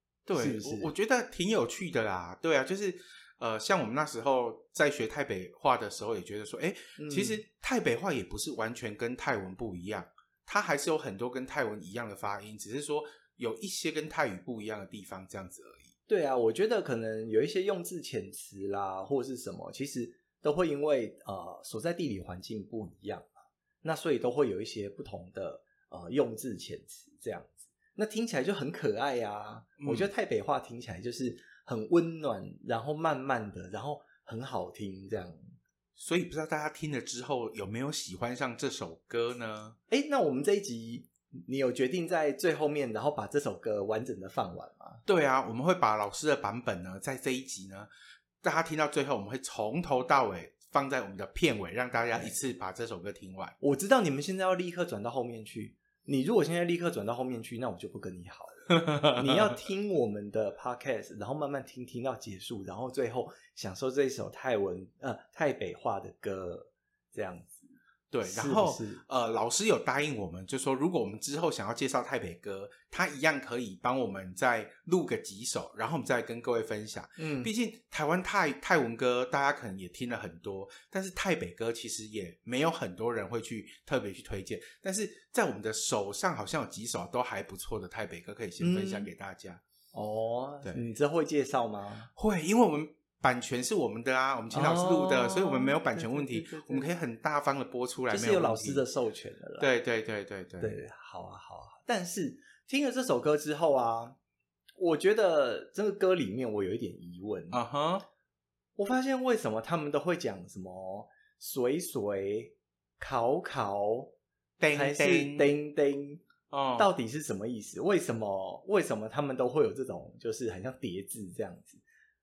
对，是不是我我觉得挺有趣的啦。对啊，就是呃，像我们那时候在学台北话的时候，也觉得说，哎、嗯其实台北话也不是完全跟泰文不一样，它还是有很多跟泰文一样的发音，只是说有一些跟泰语不一样的地方这样子而已。对啊，我觉得可能有一些用字遣词啦，或是什么，其实都会因为呃所在地理环境不一样嘛，那所以都会有一些不同的呃用字遣词这样子，那听起来就很可爱呀、嗯我觉得台北话听起来就是很温暖，然后慢慢的，然后很好听这样。所以不知道大家听了之后有没有喜欢上这首歌呢？哎，那我们这一集你有决定在最后面，然后把这首歌完整的放完吗？对啊，我们会把老师的版本呢，在这一集呢，大家听到最后，我们会从头到尾放在我们的片尾，让大家一次把这首歌听 完。我知道你们现在要立刻转到后面去。你如果现在立刻转到后面去，那我就不跟你好 了。你要听我们的 podcast，然后慢慢听，听到结束，然后最后享受这一首泰文呃泰北话的歌，这样子。对，是然后是呃，老师有答应我们，就说如果我们之后想要介绍台北歌，他一样可以帮我们再录个几首，然后我们再跟各位分享。嗯毕竟台湾泰泰文歌大家可能也听了很多，但是泰北歌其实也没有很多人会去特别去推荐。但是在我们的手上好像有几首都还不错的泰北歌可以先分嗯享给大家。哦，对你这会介绍吗？会，因为我们版权是我们的啊，我们请老师录的，哦所以我们没有版权问题，对对对对对我们可以很大方的播出来，就没是有问老师题的。授权的啊啦。对对对对对对，好啊好啊。但是听了这首歌之后啊，我觉得这个歌里面我有一点疑问啊哈我发现为什么他们都会讲什么水水、考考，叮还是叮叮叮，哦，到底是什么意思？为什么为什么他们都会有这种就是很像叠字这样子？